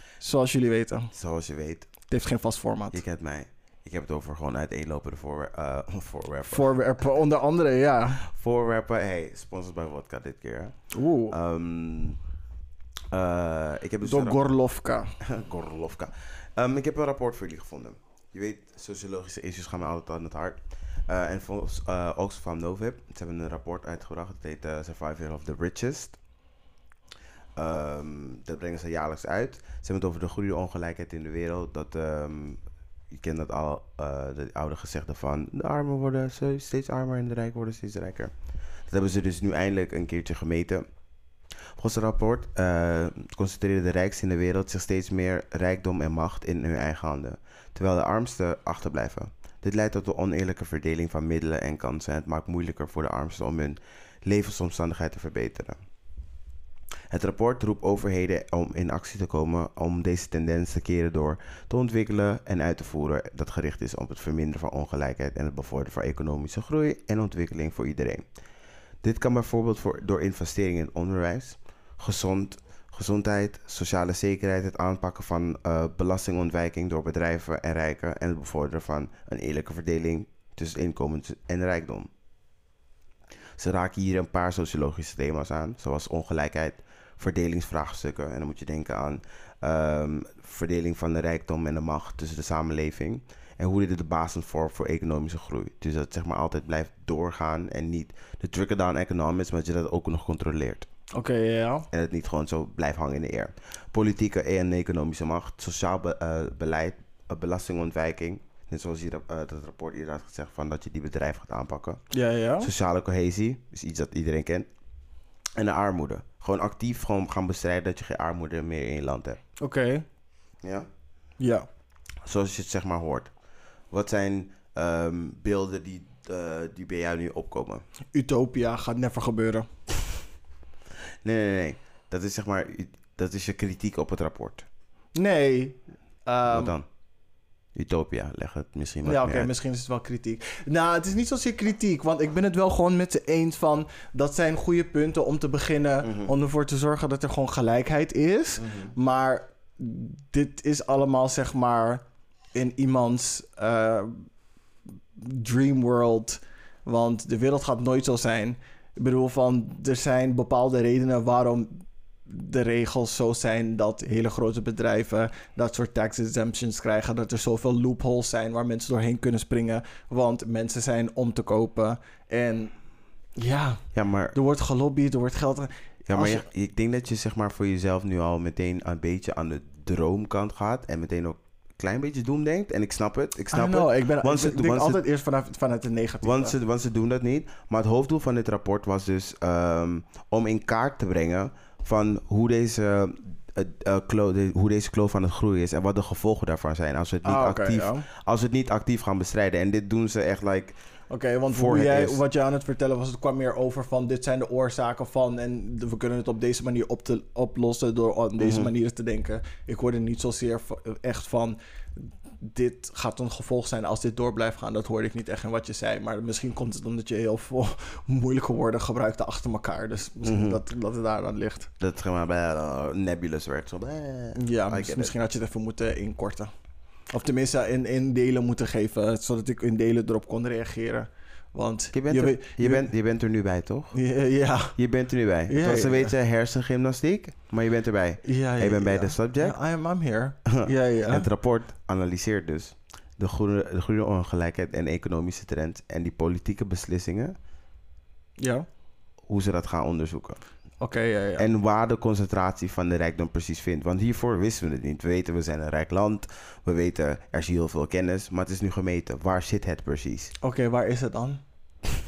Zoals jullie weten, Zoals je weet, het heeft geen vast format. je kent mij. Ik heb het over gewoon uiteenlopende voorwer eh, voorwerpen. Voorwerpen, onder andere, ja. voorwerpen. Hey, sponsored bij Vodka dit keer. hè. Oeh. Ehm, eh, ik heb dus Door een Gorlovka. rap- Gorlovka. Ehm, ik heb een rapport voor jullie gevonden. Je weet, sociologische issues gaan me altijd aan het hart. Eh, en volgens eh, Oxfam Novib, ze hebben een rapport uitgebracht. Het heet eh, Survival of the Richest. Ehm, dat brengen ze jaarlijks uit. Ze hebben het over de groeiende ongelijkheid in de wereld. Dat, ehm, je kent dat al, eh de oude gezegde van... de armen worden ze- steeds armer en de rijken worden steeds rijker. Dat hebben ze dus nu eindelijk een keertje gemeten. Volgens het rapport eh concentreren de rijksten in de wereld zich steeds meer rijkdom en macht in hun eigen handen, terwijl de armsten achterblijven. Dit leidt tot een oneerlijke verdeling van middelen en kansen en het maakt moeilijker voor de armsten om hun levensomstandigheden te verbeteren. Het rapport roept overheden om in actie te komen om deze tendens te keren door te ontwikkelen en uit te voeren dat gericht is op het verminderen van ongelijkheid en het bevorderen van economische groei en ontwikkeling voor iedereen. Dit kan bijvoorbeeld voor, door investeringen in onderwijs, gezond, gezondheid, sociale zekerheid, het aanpakken van eh, belastingontwijking door bedrijven en rijken en het bevorderen van een eerlijke verdeling tussen inkomens en rijkdom. Ze raken hier een paar sociologische thema's aan, zoals ongelijkheid, verdelingsvraagstukken. En dan moet je denken aan ehm, verdeling van de rijkdom en de macht tussen de samenleving. En hoe dit de basis vormt voor economische groei. Dus dat het zeg maar altijd blijft doorgaan en niet de trickle-down economics, maar dat je dat ook nog controleert. Oké, ja. En het niet gewoon zo blijft hangen in de eer. Politieke en economische macht, sociaal be- eh, beleid, eh, belastingontwijking. Net zoals hier eh, dat rapport hier had gezegd van dat je die bedrijven gaat aanpakken. Ja, ja. Sociale cohesie is iets dat iedereen kent. En de armoede. Gewoon actief gewoon gaan bestrijden dat je geen armoede meer in je land hebt. Oké. Ja? Ja. Zoals je het zeg maar hoort. Wat zijn ehm, beelden die, eh, die bij jou nu opkomen? Utopia gaat never gebeuren. Nee, nee, nee. Dat is zeg maar, dat is je kritiek op het rapport. Nee. Ehm, Wat dan? Utopia, leg het misschien wat ja, oké, meer uit. misschien is het wel kritiek. Nou, het is niet zozeer kritiek, want ik ben het wel gewoon met ze eens van... dat zijn goede punten om te beginnen... Mhm. om ervoor te zorgen dat er gewoon gelijkheid is. Maar dit is allemaal, zeg maar, in iemands eh, dream world. Want de wereld gaat nooit zo zijn. Ik bedoel, van, er zijn bepaalde redenen waarom de regels zo zijn dat hele grote bedrijven dat soort tax exemptions krijgen. Dat er zoveel loopholes zijn waar mensen doorheen kunnen springen. Want mensen zijn om te kopen. En ja, Ja, maar, er wordt gelobbyd, er wordt geld. ja, maar als je- ik denk dat je zeg maar voor jezelf nu al meteen een beetje aan de droomkant gaat. En meteen ook een klein beetje doem denkt. En ik snap het, ik I don't snap know, het. ik ben ik Once it- denk once altijd eerst vanuit, vanuit de negatieve. Want ze, want ze doen dat niet. Maar het hoofddoel van dit rapport was dus ehm, om in kaart te brengen van hoe deze, eh, eh, klo- de- hoe deze kloof aan het groeien is en wat de gevolgen daarvan zijn als we het niet, Ah, oké, actief, ja. als we het niet actief gaan bestrijden. En dit doen ze echt like, Oké, want Voor hoe het jij, eerst. wat je aan het vertellen was, het kwam meer over van dit zijn de oorzaken van en d- we kunnen het op deze manier op te, oplossen door op deze manier te denken. Ik hoorde niet zozeer v- echt van dit gaat een gevolg zijn als dit door blijft gaan. Dat hoorde ik niet echt in wat je zei, maar misschien komt het omdat je heel veel moeilijke woorden gebruikte achter elkaar. Dus misschien dat, dat het daaraan ligt. dat zeg maar, eh, nebulous werd. Zo, eh, Ja, I mis- get it. misschien had je het even moeten inkorten. Of tenminste in, in delen moeten geven, zodat ik in delen erop kon reageren. Want Je bent, je er, weet- je, bent, je bent er nu bij, toch? Ja, ja. Je bent er nu bij. Ja, Het was ja, een ja. beetje hersengymnastiek, maar je bent erbij. ja, Ik ben bij ja. de subject. Ja, I am, I'm here. ja, ja. Het rapport analyseert dus de groene, de groene ongelijkheid en economische trends en die politieke beslissingen, Ja, oké, hoe ze dat gaan onderzoeken. ja, ja. En waar de concentratie van de rijkdom precies vindt. Want hiervoor wisten we het niet. We weten, we zijn een rijk land. We weten, er is heel veel kennis. Maar het is nu gemeten. Waar zit het precies? Oké, waar is het dan?